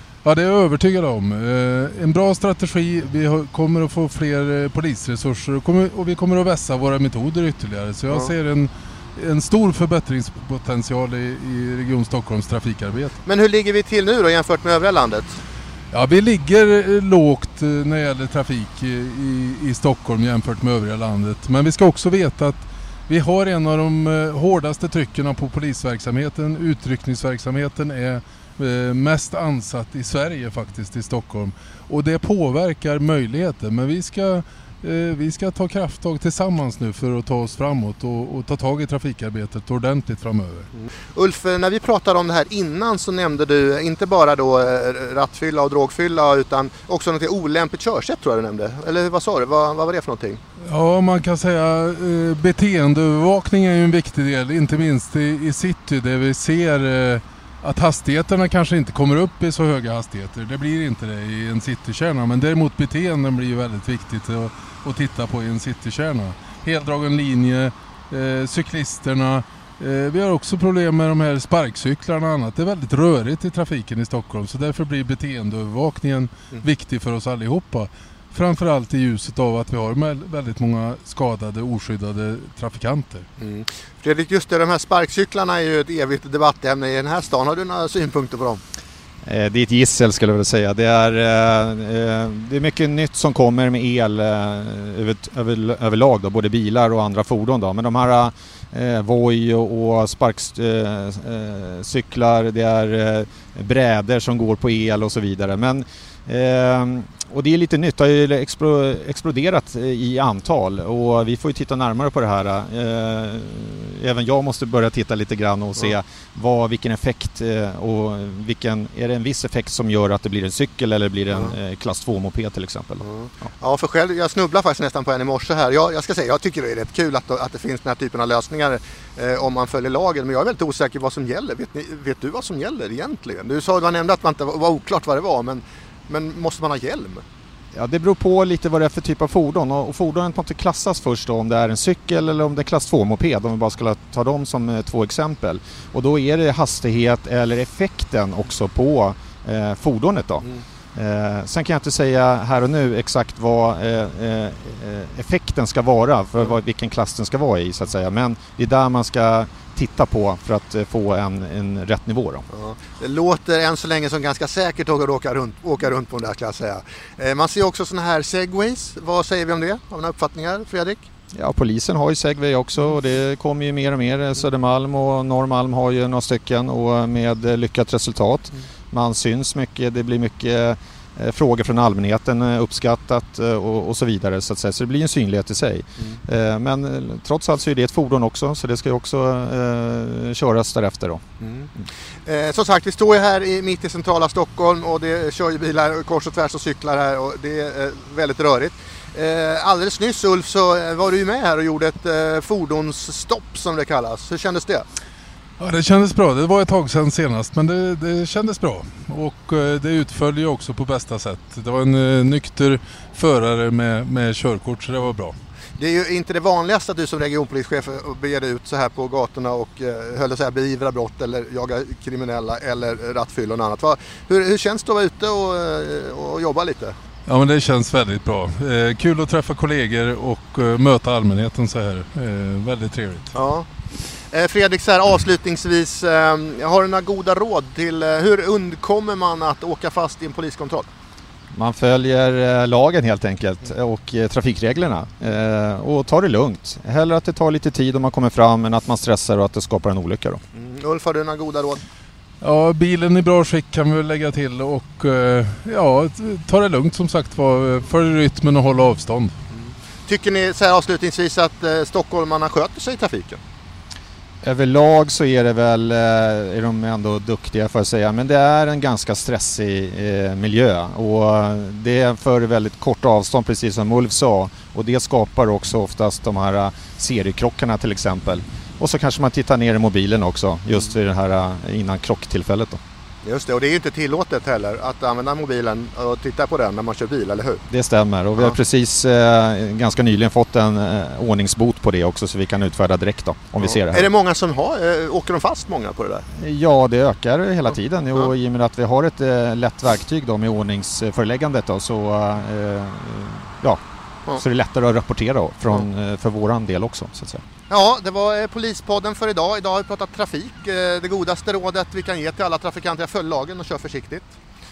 Ja det är jag övertygad om. En bra strategi, vi kommer att få fler polisresurser och vi kommer att vässa våra metoder ytterligare. Så jag ja. ser en, en stor förbättringspotential i, i Region Stockholms trafikarbete. Men hur ligger vi till nu då jämfört med övriga landet? Ja, vi ligger eh, lågt eh, när det gäller trafik i, i Stockholm jämfört med övriga landet. Men vi ska också veta att vi har en av de eh, hårdaste trycken på polisverksamheten. Utryckningsverksamheten är mest ansatt i Sverige faktiskt, i Stockholm. Och det påverkar möjligheten. Men vi ska Eh, vi ska ta krafttag tillsammans nu för att ta oss framåt och, och ta tag i trafikarbetet ordentligt framöver. Mm. Ulf, när vi pratade om det här innan så nämnde du inte bara då eh, rattfylla och drogfylla utan också något olämpligt körsätt tror jag du nämnde. Eller vad sa du? Vad, vad var det för någonting? Ja, man kan säga eh, beteendeövervakning är ju en viktig del, inte minst i, i city där vi ser eh, att hastigheterna kanske inte kommer upp i så höga hastigheter. Det blir inte det i en citykärna men däremot beteenden blir väldigt viktigt. Och, att titta på i en citykärna. Heldragen linje, eh, cyklisterna. Eh, vi har också problem med de här sparkcyklarna och annat. Det är väldigt rörigt i trafiken i Stockholm så därför blir beteendeövervakningen mm. viktig för oss allihopa. Framförallt i ljuset av att vi har väldigt många skadade oskyddade trafikanter. Mm. Fredrik, just det, de här sparkcyklarna är ju ett evigt debattämne i den här stan. Har du några synpunkter på dem? Eh, det är ett gissel skulle jag vilja säga. Det är, eh, eh, det är mycket nytt som kommer med el över, över, överlag, då, både bilar och andra fordon. Då. Men de här eh, Voi och, och sparkcyklar, det är brädor som går på el och så vidare. Men eh, och det är lite nytt, det har ju exploderat i antal och vi får ju titta närmare på det här. Eh, även jag måste börja titta lite grann och se vad, vilken effekt eh, och vilken, är det en viss effekt som gör att det blir en cykel eller blir det en eh, klass 2-moped till exempel? Ja. ja. för själv, jag snubblar faktiskt nästan på en i morse här. Jag, jag ska säga, jag tycker det är rätt kul att, att det finns den här typen av lösningar eh, om man följer lagen. Men jag är väldigt osäker vad som gäller. Vet, ni, vet du vad som gäller egentligen? Du sa, du nämnde att det var oklart vad det var, men men måste man ha hjälm? Ja, det beror på lite vad det är för typ av fordon och fordonet måste klassas först då, om det är en cykel eller om det är klass 2-moped om vi bara ska ta dem som eh, två exempel. Och då är det hastighet eller effekten också på eh, fordonet då. Mm. Eh, sen kan jag inte säga här och nu exakt vad eh, eh, effekten ska vara för vad, vilken klass den ska vara i så att säga men det är där man ska titta på för att eh, få en, en rätt nivå. Då. Ja, det låter än så länge som ganska säkert att åka runt, åka runt på den där kan jag säga. Eh, man ser också sådana här segways. Vad säger vi om det? Har vi några uppfattningar Fredrik? Ja, polisen har ju segway också och det kommer ju mer och mer. Södermalm och Norrmalm har ju några stycken och med lyckat resultat. Mm. Man syns mycket, det blir mycket Eh, frågor från allmänheten eh, uppskattat eh, och, och, så vidare så att säga. Så det blir en synlighet i sig. Mm. Men trots allt så är det ett fordon också så det ska ju också eh, köras därefter då. Mm. Mm. Eh, som sagt, vi står ju här i, mitt i centrala Stockholm och det kör ju bilar kors och tvärs och cyklar här och det är väldigt rörigt. Eh, alldeles nyss Ulf så var du ju med här och gjorde ett eh, fordonsstopp som det kallas. Hur kändes det? Ja, det kändes bra. Det var ett tag sedan senast men det, det kändes bra. Och eh, det utföll ju också på bästa sätt. Det var en eh, nykter förare med, med körkort så det var bra. Det är ju inte det vanligaste att du som regionpolischef beger dig ut så här på gatorna och eh, höll säga beivra brott eller jaga kriminella eller rattfylla och annat. Va, hur, hur känns det att vara ute och, och jobba lite? Ja men det känns väldigt bra. Eh, kul att träffa kollegor och eh, möta allmänheten så här. Eh, väldigt trevligt. Ja. Eh, Fredrik, så här, avslutningsvis, eh, har du några goda råd till eh, hur undkommer man att åka fast i en poliskontroll? Man följer lagen helt enkelt och trafikreglerna och tar det lugnt. Hellre att det tar lite tid om man kommer fram än att man stressar och att det skapar en olycka. Då. Mm. Ulf, har du några goda råd? Ja, bilen i bra skick kan vi väl lägga till och ja, ta det lugnt som sagt var. Följ rytmen och håll avstånd. Mm. Tycker ni så här avslutningsvis att stockholmarna sköter sig i trafiken? Överlag så är det väl, eh, är de ändå duktiga får jag säga, men det är en ganska stressig eh, miljö och det är för väldigt kort avstånd precis som Ulf sa och det skapar också oftast de här eh, seriekrockarna till exempel. Och så kanske man tittar ner i mobilen också just vid det här innan krocktillfället. Då. Just det, och det är ju inte tillåtet heller att använda mobilen och titta på den när man kör bil, eller hur? Det stämmer och vi har Ja. precis eh, ganska nyligen fått en eh, ordningsbot på det också så vi kan utfärda direkt då om vi ser det. Är det många som har, eh, åker de fast många på det där? Ja, det ökar hela tiden Ja. och i och med att vi har ett eh, lätt verktyg då med ordningsföreläggandet då, så, eh, ja, Ja. så är det lättare att rapportera då, från, eh, för våran del också så att säga. Ja, det var eh, Polispodden för idag. Idag har vi pratat trafik. Eh, Det godaste rådet vi kan ge till alla trafikanter är följ lagen och kör försiktigt.